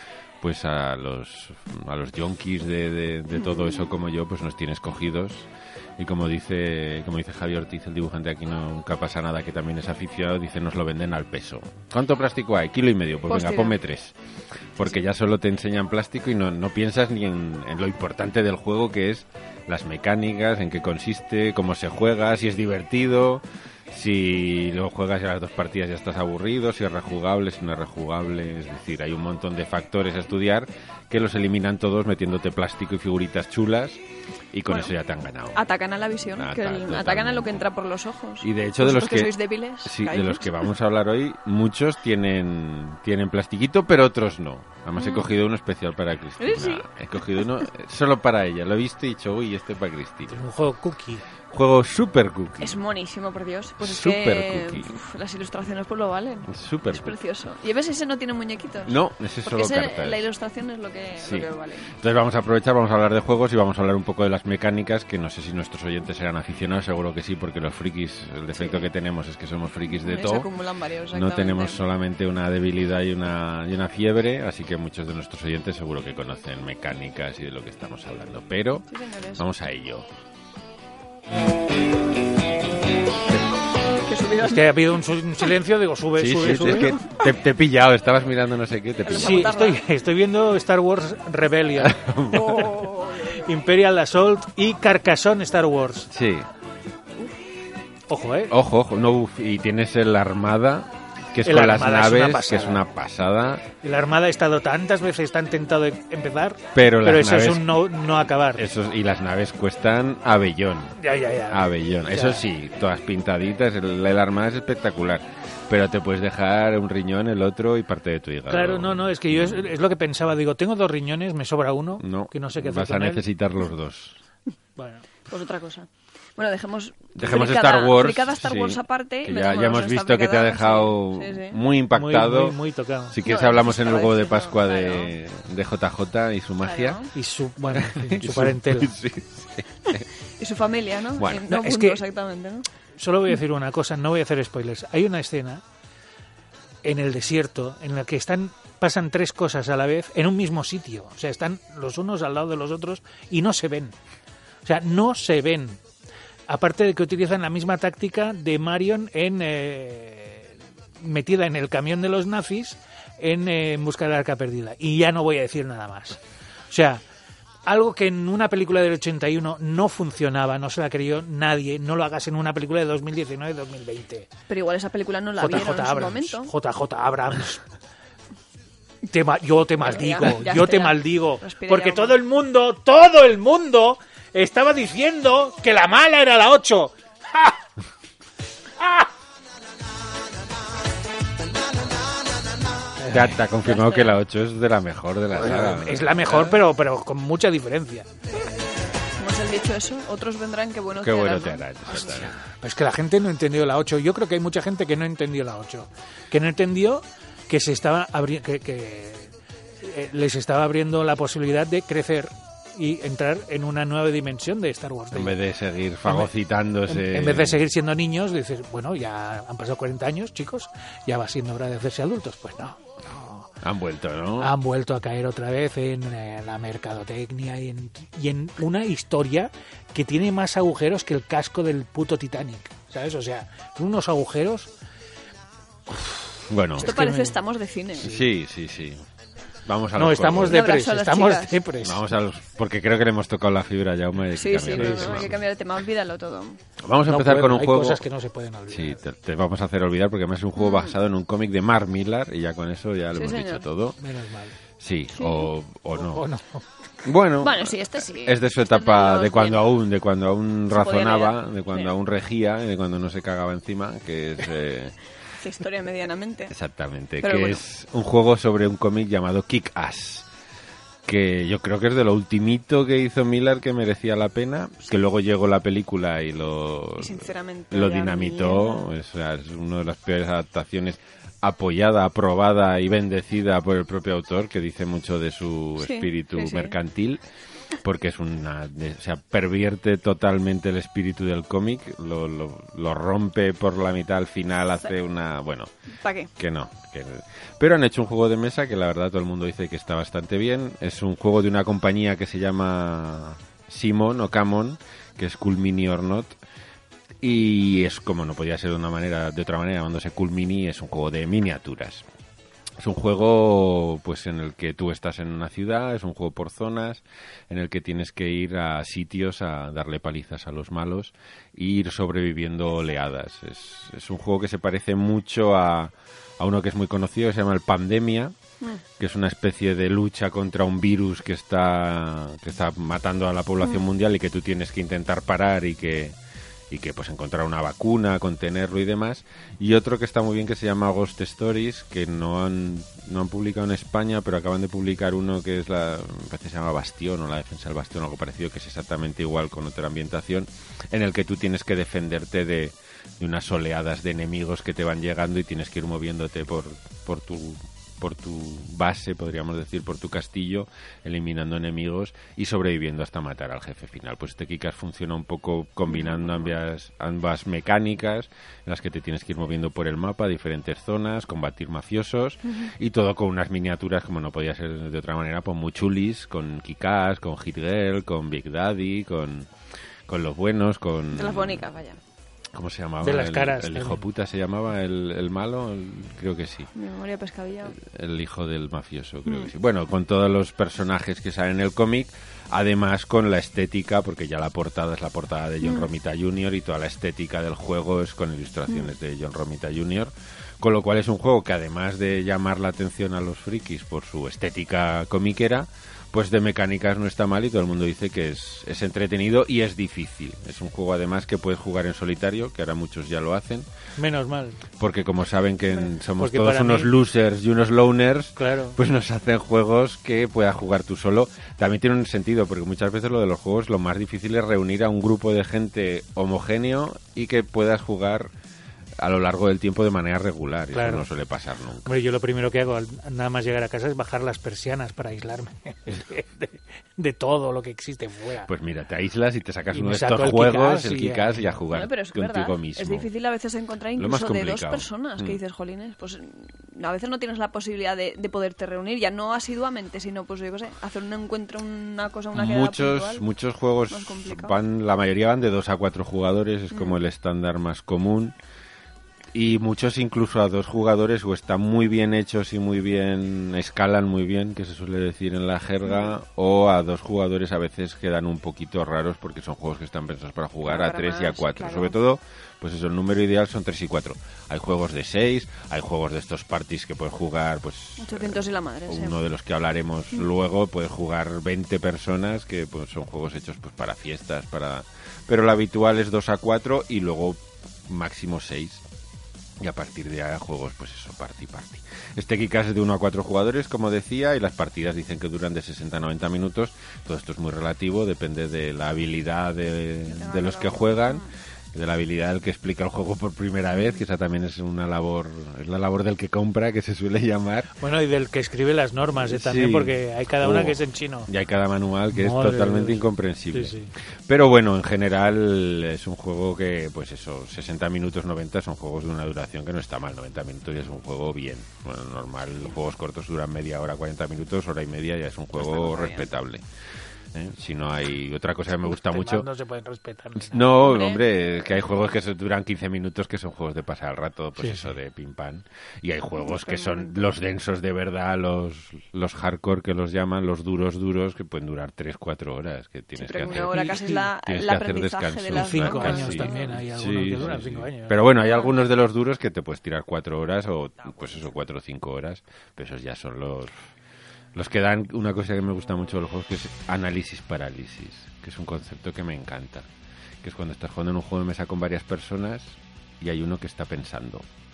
pues a los, a los yonkis de, de- de todo eso como yo, pues nos tienes cogidos Y como dice, como dice Javier Ortiz, el dibujante aquí no- nunca pasa nada, que también es aficionado, dice nos lo venden al peso. ¿Cuánto plástico hay? Kilo y medio. Pues venga, Hostia. ponme tres. Porque ya solo te enseñan plástico y no, no piensas ni en, en lo importante del juego que es las mecánicas, en qué consiste, cómo se juega, si es divertido, si lo juegas y a las dos partidas ya estás aburrido, si es rejugable, si no es rejugable. Es decir, hay un montón de factores a estudiar que los eliminan todos metiéndote plástico y figuritas chulas y con Bueno. eso ya te han ganado. Atacan a la visión, Ata- que el- totalmente. atacan a lo que entra por los ojos. Y de hecho de los Vosotros que, sois débiles. sí, de caídos. los que vamos a hablar hoy, muchos tienen tienen plastiquito, pero otros no. Además he cogido uno especial para Cristina. Mm. Eh, sí. He cogido uno eh, solo para ella. Lo he visto y he dicho, uy, este es para Cristina. Un juego cookie. Juego super cookie. Es monísimo, por Dios. Pues es Super que cookie. uf, las ilustraciones pues lo valen. Super es cookie. precioso. Y a veces ese no tiene muñequitos. No, ese es Porque solo ese- cartas. la ilustración es lo que, Sí. lo que vale. Entonces vamos a aprovechar, vamos a hablar de juegos y vamos a hablar un poco de las mecánicas, que no sé si nuestros oyentes serán aficionados, seguro que sí, porque los frikis, el defecto que tenemos es que somos frikis de Se todo. acumulan varios, No exactamente. tenemos solamente una debilidad y una, y una fiebre, así que muchos de nuestros oyentes seguro que conocen mecánicas y de lo que estamos hablando. Pero Sí, señores. vamos a ello. Que subieron Es que ha habido un, su- un silencio, digo, sube, Sí, sube, sí, sube. es que te, te he pillado, estabas mirando no sé qué, te he pillado. pues Sí, estoy, estoy viendo Star Wars Rebellion, Imperial Assault y Carcassonne Star Wars. Sí, Ojo, ¿eh? ojo, ojo, no, uf, y tienes el Armada, que es El con Armada las es una naves, que es pasada. una pasada, La Armada ha estado tantas veces, tan tentado de empezar, pero, las eso naves... es un no, no acabar. esos- y las naves cuestan abellón. Ya, ya, ya. Abellón. Eso Ya. sí, todas pintaditas, el, el armada es espectacular. Pero te puedes dejar un riñón, el otro y parte de tu hígado. Claro, no, no, es que yo es, es lo que pensaba. Digo, tengo dos riñones, me sobra uno, No, que no sé qué hacer vas a con él. necesitar los dos. Bueno, Pues otra cosa. Bueno, dejemos, Dejemos fricada- Star Wars. fricada Star sí, Wars aparte. y que ya, metámonos ya en hemos esta visto que te ha fricada, dejado sí, sí, sí. muy muy, impactado. muy, muy tocado. Si quieres No, hablamos eso en el estaba huevo de diciendo, Pascua de, de JJ y su magia. Claro. Y su, bueno, y Y su parentela. sí, sí. Y su familia, ¿no? Bueno. Eh, no No, es junto que- exactamente, ¿no? Solo voy a decir una cosa, no voy a hacer spoilers. Hay una escena en el desierto en la que están pasan tres cosas a la vez en un mismo sitio. O sea, están los unos al lado de los otros y no se ven. O sea, no se ven. Aparte de que utilizan la misma táctica de Marion en eh, metida en el camión de los nazis en, eh, en busca del arca perdida. Y ya no voy a decir nada más. O sea, algo que en una película del 81 no funcionaba, no se la creyó nadie, no lo hagas en una película de 2019-2020. Pero igual esa película no JJ la vieron en su Abrams. momento. JJ Abrams. Te ma- yo te maldigo, ya, yo te espera. maldigo. Respira porque ya, todo hombre. el mundo, todo el mundo estaba diciendo que la mala era la 8. ¡Ja! ¡Ah! Ya te ha confirmado que la 8 es de la mejor de la saga. Es la mejor, pero, pero con mucha diferencia. Como os he dicho eso, otros vendrán que bueno Qué te bueno harán, te ¿no? hará. ¿eh? exactamente. Pues que la gente no entendió la 8. Yo creo que hay mucha gente que no entendió la 8. Que no entendió que se estaba abri- que, que, eh, les estaba abriendo la posibilidad de crecer y entrar en una nueva dimensión de Star Wars. En vez de seguir En- fagocitándose. en vez de seguir siendo niños, dices, bueno, ya han pasado 40 años, chicos, ya va siendo hora de hacerse adultos. Pues no. no. Han vuelto, ¿no? Ah. Han vuelto a caer otra vez en eh, la mercadotecnia y en, y en una historia que tiene más agujeros que el casco del puto Titanic. ¿Sabes? O sea, unos agujeros. Bueno. Esto que parece me- estamos de cine. Sí, sí, sí. Vamos a No, los estamos juegos. de- depres. Un abrazo a las Estamos chicas. depres. Vamos a los... Porque creo que le hemos tocado la fibra a Jaume. y Sí, sí, cambiar no, de no, tema. hay que cambiar de tema, olvídalo todo. Vamos a No empezar puedo, con un hay juego... cosas que no se pueden olvidar. Sí, te, te vamos a hacer olvidar porque además es un juego basado en un cómic de Mark Millar y ya con eso ya lo Mm. Sí, hemos señor. dicho todo. Menos mal. Sí, O, o no. O no. Bueno, Bueno, sí, este sí. es de su Este etapa no de los cuando tiene. aún, de cuando aún Se podía razonaba, leer. de cuando Sí. aún regía, de cuando no se cagaba encima, que es... eh, Sí, historia medianamente. Exactamente, Pero que bueno. es un juego sobre un cómic llamado Kick Ass, que yo creo que es de lo ultimito que hizo Miller que merecía la pena, que luego llegó la película y lo, Y sinceramente, lo ya dinamitó, o sea, es una de las peores adaptaciones apoyada, aprobada y bendecida por el propio autor, que dice mucho de su Sí, espíritu sí, sí. mercantil, porque es una, de- o sea, pervierte totalmente el espíritu del cómic, lo, lo- lo rompe por la mitad al final, hace una, bueno, ¿Para qué? que no. que- Pero han hecho un juego de mesa que la verdad todo el mundo dice que está bastante bien. Es un juego de una compañía que se llama Simon o Camon, que es Cool Mini or Not. Y es como no podía ser de una manera, de otra manera, llamándose Cool Mini, es un juego de miniaturas. Es un juego pues en el que tú estás en una ciudad, es un juego por zonas, en el que tienes que ir a sitios a darle palizas a los malos e ir sobreviviendo oleadas. Es, es un juego que se parece mucho a, a uno que es muy conocido, que se llama el Pandemia, que es una especie de lucha contra un virus que está, que está matando a la población mundial y que tú tienes que intentar parar y que, y que pues encontrar una vacuna, contenerlo y demás. Y otro que está muy bien que se llama Ghost Stories, que no han, no han publicado en España, pero acaban de publicar uno que es la, me parece que se llama Bastión o la defensa del Bastión, algo parecido, que es exactamente igual con otra ambientación, en el que tú tienes que defenderte de, de unas oleadas de enemigos que te van llegando y tienes que ir moviéndote por, por tu por tu base, podríamos decir, por tu castillo, eliminando enemigos y sobreviviendo hasta matar al jefe final. Pues este Kikas funciona un poco combinando ambas, ambas mecánicas, en las que te tienes que ir moviendo por el mapa, diferentes zonas, combatir mafiosos y todo con unas miniaturas, como no podía ser de otra manera, pues muy chulis, con Kikas, con Hit Girl, con Big Daddy, con, con los buenos, con... De las bonicas, vaya. ¿Cómo se llamaba? De las el, caras, El también. hijo puta se llamaba, el, el malo, El- creo que sí. Mi memoria pescadilla. El hijo del mafioso, creo que sí. Bueno, con todos los personajes que salen en el cómic, además con la estética, porque ya la portada es la portada de John Romita Jr. y toda la estética del juego es con ilustraciones de John Romita Jr. Con lo cual es un juego que además de llamar la atención a los frikis por su estética comiquera, pues de mecánicas no está mal y todo el mundo dice que es, es entretenido y es difícil. Es un juego además que puedes jugar en solitario, que ahora muchos ya lo hacen, Menos mal. porque como saben que en- somos Porque todos para unos mí- losers y unos loners, Claro. pues nos hacen juegos que puedas jugar tú solo. También tiene un sentido, porque muchas veces lo de los juegos lo más difícil es reunir a un grupo de gente homogéneo y que puedas jugar a lo largo del tiempo de manera regular. y Eso Claro. no suele pasar nunca. Hombre, yo lo primero que hago al nada más llegar a casa es bajar las persianas para aislarme de, de- de todo lo que existe fuera. Pues mira, te aíslas y te sacas Y uno me de saco estos el juegos, Kick-Ass el y Kikas, y a jugar Bueno, pero es que es contigo verdad. mismo. Es difícil a veces encontrar Lo más incluso de dos complicado. personas Mm. que dices, jolines, pues mm, a veces no tienes la posibilidad de, de poderte reunir, ya no asiduamente, sino pues yo qué sé, hacer un encuentro, una cosa, una quedada muchos puntual. muchos Más juegos complicado. Mm. van la mayoría van de dos a cuatro jugadores es como el estándar más común y muchos incluso a dos jugadores o están muy bien hechos y muy bien escalan muy bien que se suele decir en la Mm. jerga o a dos jugadores a veces quedan un poquito raros porque son juegos que están pensados para jugar Para a tres y a más, cuatro claro. sobre todo pues eso el número ideal son tres y cuatro hay juegos de seis hay juegos de estos parties que puedes jugar pues 800 y la madre, sí. Mm. uno de los que hablaremos luego puede jugar 20 personas que pues, son juegos hechos pues para fiestas para pero lo habitual es 2 a 4 y luego máximo 6 y a partir de ahí juegos pues eso party party este Kikas es de 1 a 4 jugadores como decía y las partidas dicen que duran de 60 a 90 minutos todo esto es muy relativo depende de la habilidad de, de los que juegan Ah. de la habilidad del que explica el juego por primera vez, que esa también es una labor, es la labor del que compra, que se suele llamar. Bueno, y del que escribe las normas eh, también, Sí. porque hay cada una Oh. que es en chino. Y hay cada manual que Madre es totalmente de Dios. incomprensible. Sí, sí. Pero bueno, en general es un juego que, pues eso, 60 minutos, 90 son juegos de una duración que no está mal. 90 minutos ya es un juego bien. Bueno, normal, los juegos cortos duran media hora, 40 minutos, hora y media ya es un juego respetable. ¿Eh? Si no hay otra cosa que me gusta Los temas mucho. No se pueden respetar. ni nada. No, Hombre. hombre, que hay juegos que se duran 15 minutos que son juegos de pasar al rato, pues Sí, eso de pim pam. Y hay juegos que son los densos de verdad, los, los hardcore que los llaman, los duros duros, que pueden durar 3, 4 horas, que tienes que Pero hacer. una hora casi es la, Tienes el que hacer aprendizaje de descansos. las Cinco normas. años sí. también, ¿eh? hay algunos que duran cinco años. Pero bueno, hay algunos de los duros que te puedes tirar 4 horas o, pues eso, 4 o 5 horas, pero esos ya son los... Los que dan una cosa que me gusta mucho de los juegos, que es análisis parálisis, que es un concepto que me encanta. Que es cuando estás jugando en un juego de mesa con varias personas y hay uno que está pensando.